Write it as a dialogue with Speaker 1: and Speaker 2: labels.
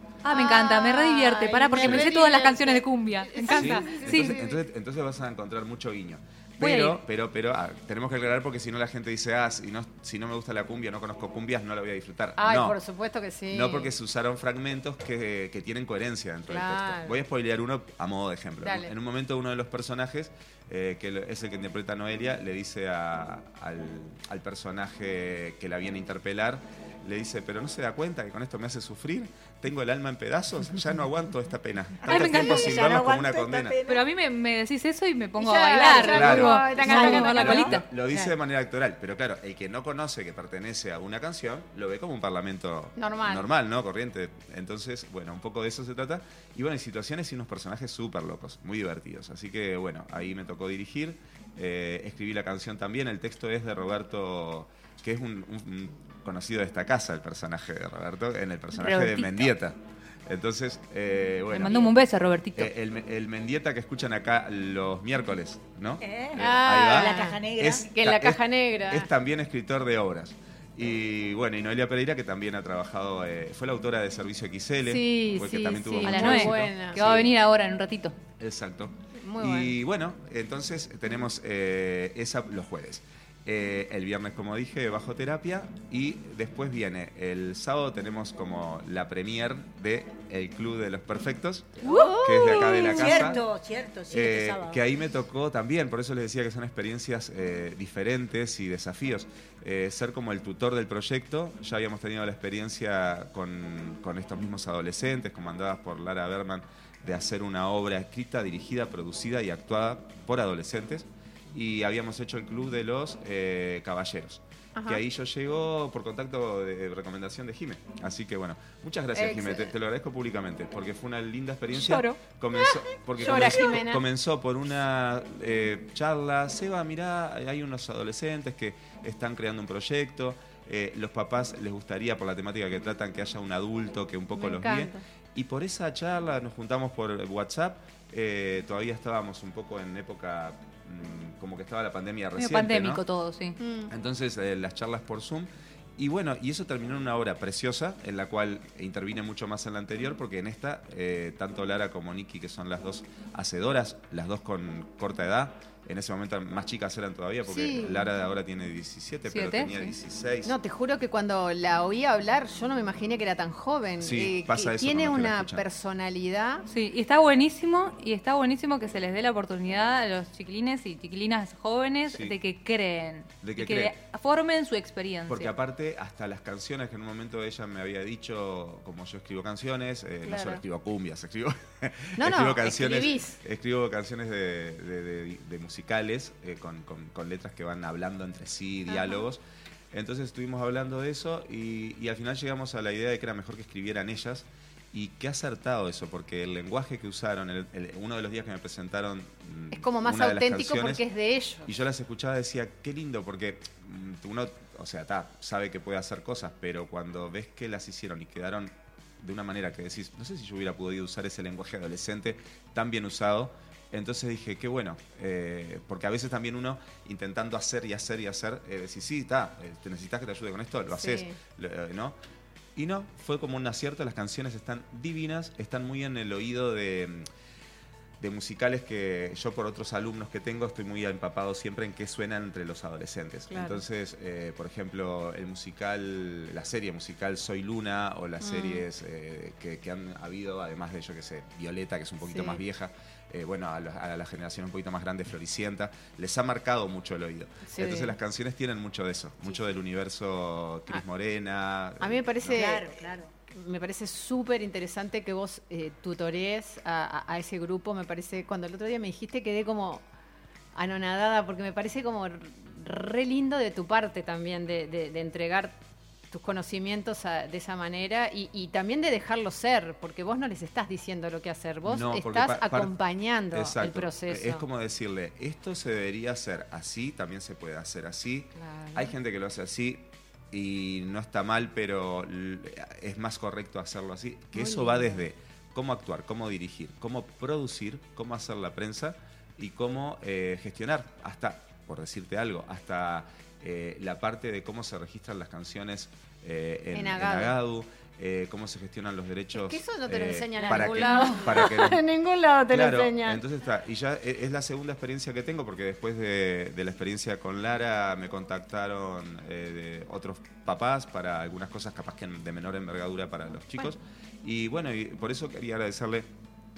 Speaker 1: Ah, me encanta, me re divierte. Pará, porque me sé todas las canciones de cumbia. Me encanta.
Speaker 2: ¿Sí?
Speaker 1: Sí.
Speaker 2: Entonces, entonces, entonces vas a encontrar mucho guiño. Pero, pero, pero, ah, tenemos que aclarar porque si no la gente dice, ah, si no, si no me gusta la cumbia, no conozco cumbias, no la voy a disfrutar.
Speaker 3: Ay,
Speaker 2: no.
Speaker 3: por supuesto que sí.
Speaker 2: No, porque se usaron fragmentos que, que tienen coherencia dentro del texto. Voy a spoilear uno a modo de ejemplo.
Speaker 3: Dale.
Speaker 2: En un momento uno de los personajes, eh, que es el que interpreta a Noelia, le dice a- al, al personaje que la viene a interpelar, le dice, pero no se da cuenta que con esto me hace sufrir, tengo el alma en pedazos, ya no aguanto esta pena.
Speaker 1: Ay,
Speaker 2: Tanto
Speaker 1: me
Speaker 2: tiempo sin
Speaker 1: Ya no
Speaker 2: vernos como una condena.
Speaker 1: Pero a mí me, me decís eso y me pongo
Speaker 3: Y ya,
Speaker 1: a bailar.
Speaker 2: Lo dice
Speaker 3: Claro.
Speaker 2: de manera actoral, pero claro, el que no conoce que pertenece a una canción lo ve como un parlamento
Speaker 3: Normal.
Speaker 2: normal ¿no? Corriente. Entonces, bueno, un poco de eso se trata. Y bueno, hay situaciones y unos personajes súper locos, muy divertidos. Así que bueno, ahí me tocó dirigir. eh, escribí la canción también. El texto es de Roberto, que es un conocido de esta casa, el personaje de Roberto, en el personaje
Speaker 1: Robertito.
Speaker 2: de Mendieta. Entonces, eh,
Speaker 1: Le
Speaker 2: bueno.
Speaker 1: mando un beso a Robertito.
Speaker 2: Eh, el, el Mendieta que escuchan acá los miércoles, ¿no?
Speaker 4: Eh,
Speaker 2: Eh,
Speaker 3: Ah,
Speaker 2: ahí va.
Speaker 4: la caja negra.
Speaker 2: Es-
Speaker 3: Que en la
Speaker 2: es-
Speaker 3: caja negra.
Speaker 2: Es también escritor de obras. Y bueno, y Noelia Pereira, que también ha trabajado, eh, fue la autora de Servicio XL,
Speaker 1: Sí,
Speaker 2: porque
Speaker 1: sí,
Speaker 2: también tuvo
Speaker 1: sí. A la nueve, que va a venir ahora en un ratito.
Speaker 2: Exacto.
Speaker 1: Muy
Speaker 2: y bueno, entonces tenemos eh, esa los jueves. Eh, el viernes, como dije, bajo terapia. Y después viene el sábado, tenemos como la premier de El Club de los Perfectos, que es de acá de la casa.
Speaker 4: Cierto, cierto, este
Speaker 2: Eh, que ahí me tocó también, por eso les decía que son experiencias eh, diferentes y desafíos. Ser como el tutor del proyecto, ya habíamos tenido la experiencia con, con estos mismos adolescentes, comandadas por Lara Berman, de hacer una obra escrita, dirigida, producida y actuada por adolescentes. Y habíamos hecho el Club de los eh, Caballeros.
Speaker 5: Ajá.
Speaker 2: Que ahí yo llego por contacto de recomendación de Jime. Así que bueno, muchas gracias Jime, te, lo agradezco públicamente, porque fue una linda experiencia.
Speaker 3: Lloro.
Speaker 2: Comenzó, porque
Speaker 3: Llora,
Speaker 2: comenzó, por una eh, charla, Seba, mirá, hay unos adolescentes que están creando un proyecto, eh, los papás les gustaría, por la temática que tratan, que haya un adulto que un poco
Speaker 3: Me
Speaker 2: los guíe. Y por esa charla nos juntamos por WhatsApp, eh, todavía estábamos un poco en época, como que estaba la pandemia reciente,
Speaker 1: pandémico
Speaker 2: ¿no?
Speaker 1: todo, sí.
Speaker 3: Mm.
Speaker 2: Entonces, eh, las charlas por Zoom. Y bueno, y eso terminó en una obra preciosa, en la cual intervine mucho más en la anterior, porque en esta, eh, tanto Lara como Nikki, que son las dos hacedoras, las dos con corta edad, en ese momento más chicas eran todavía, porque
Speaker 3: Sí.
Speaker 2: Lara ahora tiene 17, pero tenía
Speaker 3: sí.
Speaker 2: 16.
Speaker 3: No, te juro que cuando la oí hablar, yo no me imaginé que era tan joven. Eh,
Speaker 2: Sí, pasa
Speaker 3: que
Speaker 2: eso
Speaker 3: Tiene una personalidad.
Speaker 1: Sí, y está buenísimo, y está buenísimo que se les dé la oportunidad a los chiquilines y chiquilinas jóvenes
Speaker 2: Sí.
Speaker 1: de que creen,
Speaker 2: De que
Speaker 1: y que
Speaker 2: creen.
Speaker 1: formen su experiencia.
Speaker 2: Porque aparte, hasta las canciones que en un momento ella me había dicho, como yo escribo canciones, eh, no
Speaker 3: Claro.
Speaker 2: solo escribo cumbias, escribo,
Speaker 3: No, no,
Speaker 2: canciones,
Speaker 3: escribís.
Speaker 2: escribo canciones de, de- de- de musicales eh, con, con- con letras que van hablando entre sí,
Speaker 3: Ajá.
Speaker 2: diálogos. Entonces estuvimos hablando de eso y, y al final llegamos a la idea de que era mejor que escribieran ellas. Y qué acertado eso, porque el lenguaje que usaron, el- el- uno de los días que me presentaron. mm,
Speaker 3: Es como más auténtico porque es de ellos.
Speaker 2: y yo las escuchaba y decía, qué lindo, porque mm, uno, o sea, ta, sabe que puede hacer cosas, pero cuando ves que las hicieron y quedaron de una manera que decís, no sé si yo hubiera podido usar ese lenguaje adolescente tan bien usado, entonces dije, qué bueno, eh, porque a veces también uno intentando hacer y hacer y hacer, eh, decís, sí, está, te necesitas que te ayude con esto, lo haces,
Speaker 3: Sí.
Speaker 2: eh, ¿no? Y no, fue como un acierto, las canciones están divinas, están muy en el oído de de musicales que yo por otros alumnos que tengo estoy muy empapado siempre en qué suenan entre los adolescentes.
Speaker 3: Claro.
Speaker 2: Entonces, eh, por ejemplo, el musical, la serie musical Soy Luna o las
Speaker 3: Mm.
Speaker 2: series eh, que, que han habido, además de yo que sé, Violeta, que es un poquito
Speaker 3: Sí.
Speaker 2: más vieja, eh, bueno, a la, a la generación un poquito más grande, Floricienta, les ha marcado mucho el oído.
Speaker 3: Sí.
Speaker 2: Entonces las canciones tienen mucho de eso, mucho del universo Cris Morena.
Speaker 3: A mí me parece,
Speaker 4: Claro, claro.
Speaker 3: me parece súper interesante que vos eh, tutorees a, a- a ese grupo. Me parece, cuando el otro día me dijiste, quedé como anonadada porque me parece como re lindo de tu parte también de, de- de entregar tus conocimientos a- de esa manera y, y también de dejarlos ser, porque vos no les estás diciendo lo que hacer, vos
Speaker 2: No,
Speaker 3: estás acompañando el proceso.
Speaker 2: Es como decirle, esto se debería hacer así, también se puede hacer así.
Speaker 3: Claro.
Speaker 2: Hay gente que lo hace así y no está mal, pero es más correcto hacerlo así. Que
Speaker 3: Muy
Speaker 2: eso va desde cómo actuar, cómo dirigir, cómo producir, cómo hacer la prensa y cómo eh, gestionar, hasta, por decirte algo, hasta eh, la parte de cómo se registran las canciones eh, en,
Speaker 3: En
Speaker 2: en
Speaker 3: Agadu.
Speaker 2: Eh, cómo se gestionan los derechos.
Speaker 3: que eso no te lo enseñan en ningún
Speaker 2: que-
Speaker 3: lado.
Speaker 2: para que-
Speaker 3: en ningún lado te
Speaker 2: Claro,
Speaker 3: lo enseñan.
Speaker 2: Entonces está, y ya e- es la segunda experiencia que tengo, porque después de, de la experiencia con Lara me contactaron de otros papás para algunas cosas capaz que de menor envergadura para los chicos. Y bueno, y por eso quería agradecerle